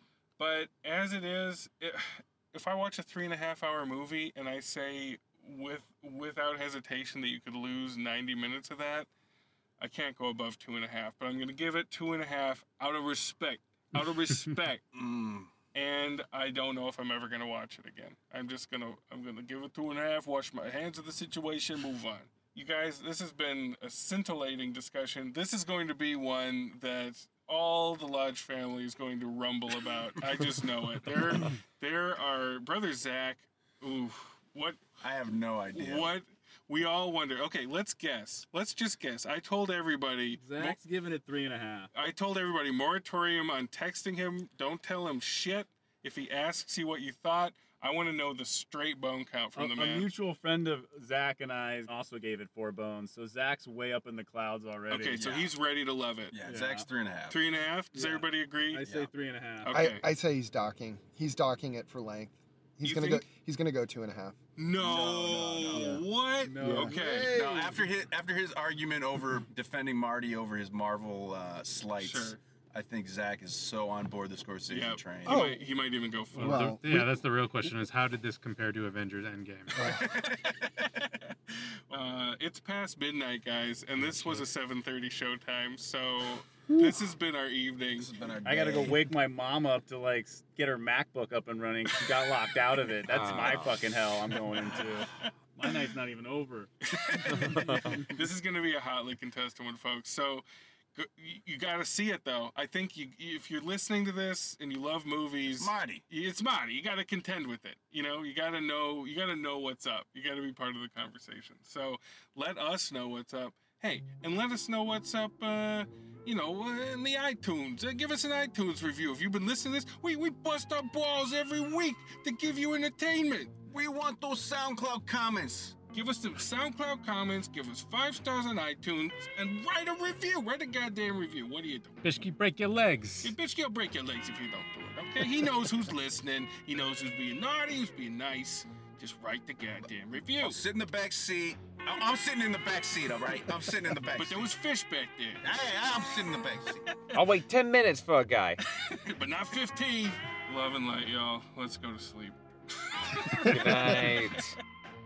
But as it is, it, if I watch a three and a half hour movie and I say with without hesitation that you could lose 90 minutes of that, I can't go above two and a half. But I'm going to give it two and a half out of respect. Out of respect. Mm. and I don't know if I'm ever gonna watch it again. I'm just gonna I'm gonna give it two and a half, wash my hands of the situation, move on. You guys, this has been a scintillating discussion. This is going to be one that all the Lodge family is going to rumble about. I just know it. There, there are brother Zach. Ooh, what I have no idea. what we all wonder. Okay, let's guess. Let's just guess. I told everybody. Zach's giving it three and a half. I told everybody moratorium on texting him. Don't tell him shit. If he asks you what you thought, I want to know the straight bone count from A, the a mutual friend of Zach and I also gave it four bones, so Zach's way up in the clouds already. Okay, so Yeah. he's ready to love it. Yeah, Yeah. Zach's three and a half. Three and a half. Does Yeah. everybody agree? I say three and a half. Okay. I, I say he's docking. He's docking it for length. He's You gonna think? go. He's gonna go two and a half. No. No, no, no. What? No. Okay. No, after his after his argument over defending Marty over his Marvel uh, slights, Sure. I think Zach is so on board the Scorsese Yeah. train. He, Oh. might, he might even go full. Well, Well, the- yeah, that's the real question: is how did this compare to Avengers Endgame? uh, it's past midnight, guys, and this was a 7:30 showtime. So this has been our evening. This has been our I gotta go wake my mom up to like get her MacBook up and running. She got locked out of it. That's my Oh. fucking hell I'm going into. My night's not even over. this is going to be a hotly contested one, folks. So you, you got to see it, though. I think you, if you're listening to this and you love movies, it's Marty. it's Marty. You got to contend with it. You know, you got to know. You got to know what's up. You got to be part of the conversation. So let us know what's up. Hey, and let us know what's up. Uh, you know, uh, in the iTunes. Uh, give us an iTunes review. If you've been listening to this, we we bust our balls every week to give you entertainment. We want those SoundCloud comments. Give us some SoundCloud comments. Give us five stars on iTunes, and write a review. Write a goddamn review. What do you do? Bishki, break your legs. Hey, bitch, you'll break your legs if you don't do it. Okay? He knows who's listening. He knows who's being naughty, who's being nice. Just write the goddamn review. I'll sit in the back seat. I'm, I'm sitting in the back seat, all right? I'm sitting in the back But seat. there was fish back there. Hey, I'm sitting in the back seat. I'll wait 10 minutes for a guy. but not 15. Love and light, y'all. Let's go to sleep. Good night.